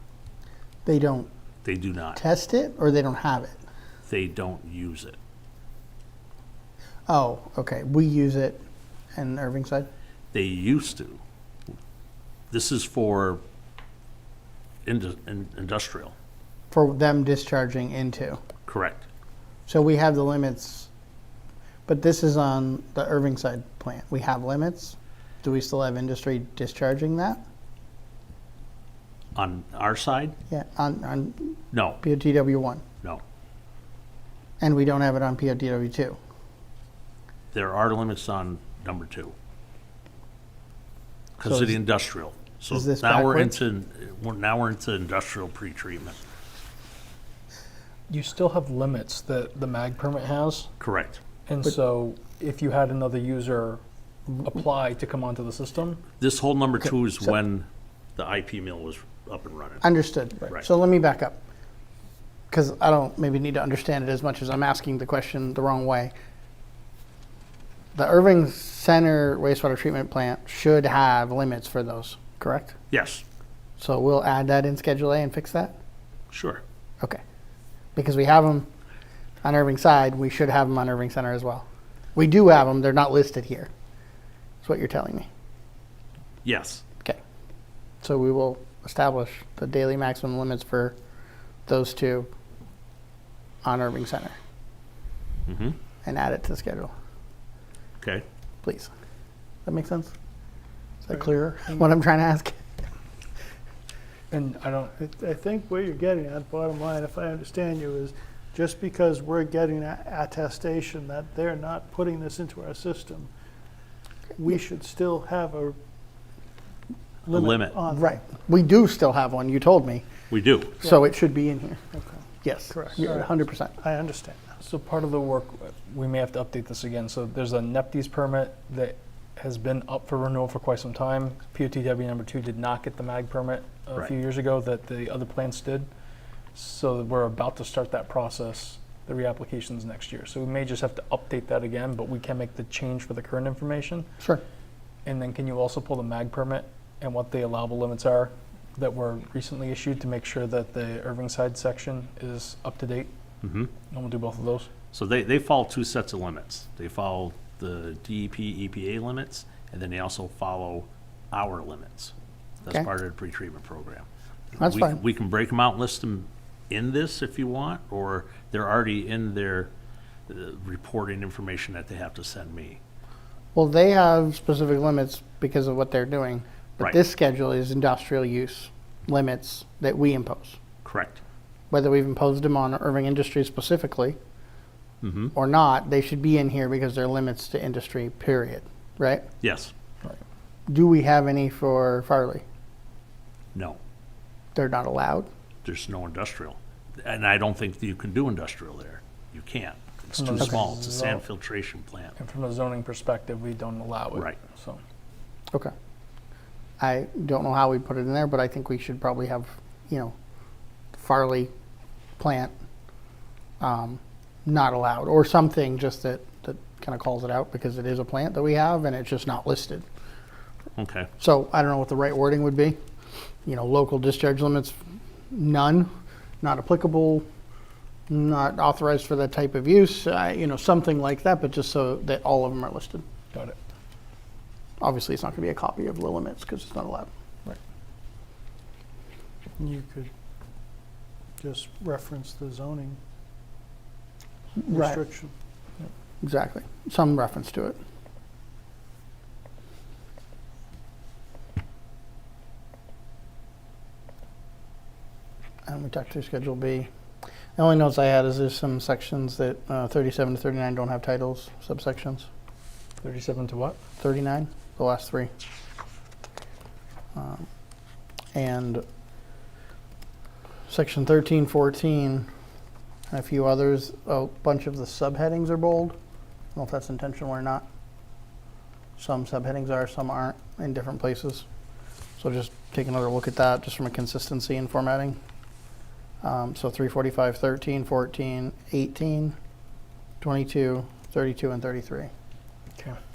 They don't They do not. test it or they don't have it? They don't use it. Oh, okay. We use it in Irving side? They used to. This is for indu- in- industrial, For them discharging into. correct? So we have the limits, but this is on the Irving side plant. We have limits. Do we still have industry discharging that? On our side? Yeah, on, on No, POTW one. no. And we don't have it on POTW two. There are limits on number two. So Because of the is- industrial. So is this now we're backwards? into, we're- now we're into industrial pretreatment, You still have limits that the mag permit has, correct? and so if you had another user apply to come onto the system, This whole number two is so- when the IP mill was up and running. Understood. Right. So let me back up. Because I don't maybe need to understand it as much as I'm asking the question the wrong way. The Irving Center wastewater treatment plant should have limits for those, correct? Yes, So we'll add that in Schedule A and fix that? sure. Okay. Because we have them on Irving side, we should have them on Irving Center as well. We do have them, they're not listed here. That's what you're telling me. Yes, Okay. So we will establish the daily maximum limits for those two on Irving Center. And add it to the schedule, okay. please. That make sense? Is that clearer, what I'm trying to ask? and I don't, I- I think where you're getting at, bottom line, if I understand you, is just because we're getting a- attestation that they're not putting this into our system, we should still have a limit. limit on. it. Right. We do still have one, you told me, We do. so it should be in here. Okay, Yes. Correct. You're 100%. I understand now. so part of the work, we may have to update this again. So there's a NEPTES permit that has been up for renewal for quite some time. POTW number two did not get the mag permit a Right. few years ago that the other plants did. So we're about to start that process, the reapplications next year. So we may just have to update that again, but we can make the change for the current information. Sure. And then can you also pull the mag permit and what the allowable limits are that were recently issued to make sure that the Irving side section is up to date? Mm-hmm. And we'll do both of those. So they, they follow two sets of limits. They follow the E DEP, EPA limits, and then they also follow our limits. That's Okay. part of the pretreatment program. That's We- fine. We can break them out and list them in this if you want, or they're already in their uh, reporting information that they have to send me. Well, they have specific limits because of what they're doing. But Right. this schedule is industrial use limits that we impose. Correct? Whether we've imposed them on Irving Industries specifically or not, they should be in here because they're limits to industry, period, right? Yes? Do we have any for Farley? No? They're not allowed. There's no industrial. And I don't think that you can do industrial there. You can't. It's too Okay. small. It's a sand filtration plant. And from a zoning perspective, we don't allow it. Right. So, Okay. I don't know how we put it in there, but I think we should probably have, you know, Farley plant um, not allowed or something just that, that kind of calls it out because it is a plant that we have and it's just not listed. Okay, So I don't know what the right wording would be. You know, local discharge limits, none, not applicable, not authorized for that type of use, uh, you know, something like that, but just so that all of them are listed. got it. Obviously, it's not going to be a copy of the limits because it's not allowed. You could just reference the zoning Right. restriction. Exactly. Some reference to it. And we talked through Schedule B. The only notes I had is there's some sections that uh, 37 to 39 don't have titles, subsections. 37 to what? 39, the last three. Um, And section 13, 14, and a few others, a bunch of the subheadings are bold. I don't know if that's intentional or not. Some subheadings are, some aren't, in different places. So just take another look at that, just from a consistency and formatting. Um, So 345, 13, 14, 18, 22, 32, and 33. Okay.